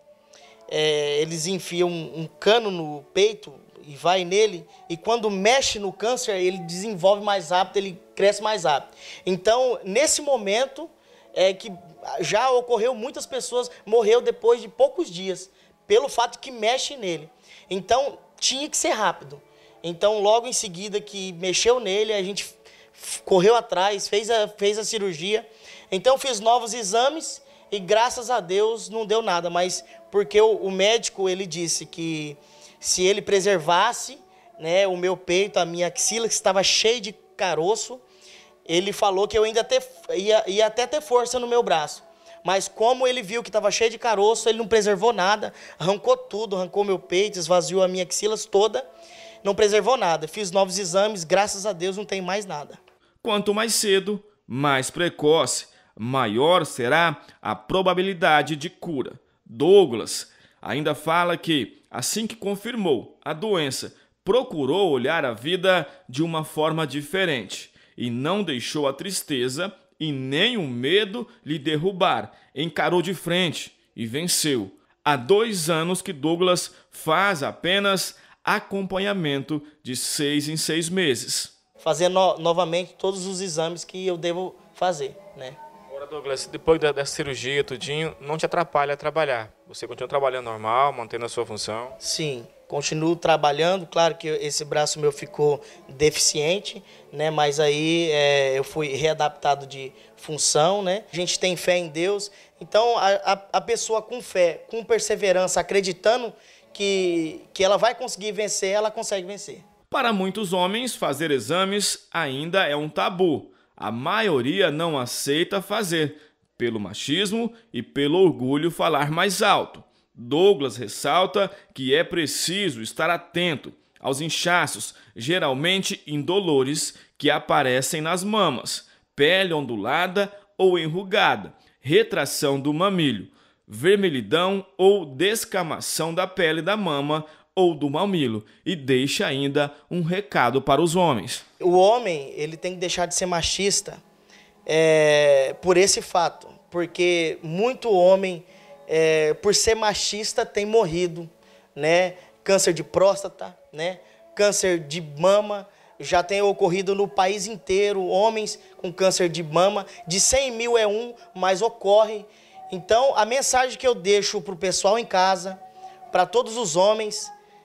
é, eles enfiam um, um cano no peito e vai nele, e quando mexe no câncer, ele desenvolve mais rápido, ele cresce mais rápido. Então, nesse momento, é que já ocorreu, muitas pessoas morreu depois de poucos dias, pelo fato que mexe nele. Então, tinha que ser rápido. Então, logo em seguida que mexeu nele, a gente correu atrás, fez a, fez a cirurgia. Então, fiz novos exames e graças a Deus não deu nada, mas porque o, o médico ele disse que se ele preservasse né, o meu peito, a minha axila, que estava cheia de caroço, ele falou que eu ainda ter, ia, ia até ter força no meu braço. Mas como ele viu que estava cheio de caroço, ele não preservou nada, arrancou tudo, arrancou meu peito, esvaziou a minha axila toda, não preservou nada. Fiz novos exames, graças a Deus não tem mais nada. Quanto mais cedo, mais precoce, maior será a probabilidade de cura. Douglas ainda fala que, assim que confirmou a doença, procurou olhar a vida de uma forma diferente e não deixou a tristeza e nem o medo lhe derrubar. Encarou de frente e venceu. Há dois anos que Douglas faz apenas acompanhamento de seis em seis meses. Fazer no novamente todos os exames que eu devo fazer, né? Agora, Douglas, depois da, da cirurgia, tudinho, não te atrapalha a trabalhar? Você continua trabalhando normal, mantendo a sua função? Sim, continuo trabalhando. Claro que esse braço meu ficou deficiente, né? Mas aí é, eu fui readaptado de função, né? A gente tem fé em Deus. Então, a, a, a pessoa com fé, com perseverança, acreditando que, que ela vai conseguir vencer, ela consegue vencer. Para muitos homens, fazer exames ainda é um tabu. A maioria não aceita fazer, pelo machismo e pelo orgulho falar mais alto. Douglas ressalta que é preciso estar atento aos inchaços, geralmente indolores, que aparecem nas mamas, pele ondulada ou enrugada, retração do mamilho, vermelhidão ou descamação da pele da mama ou do mamilo e deixa ainda um recado para os homens. O homem ele tem que deixar de ser machista é, por esse fato, porque muito homem é, por ser machista tem morrido, né? Câncer de próstata, né? Câncer de mama já tem ocorrido no país inteiro, homens com câncer de mama, de 100 mil é um, mas ocorre. Então, a mensagem que eu deixo para o pessoal em casa, para todos os homens,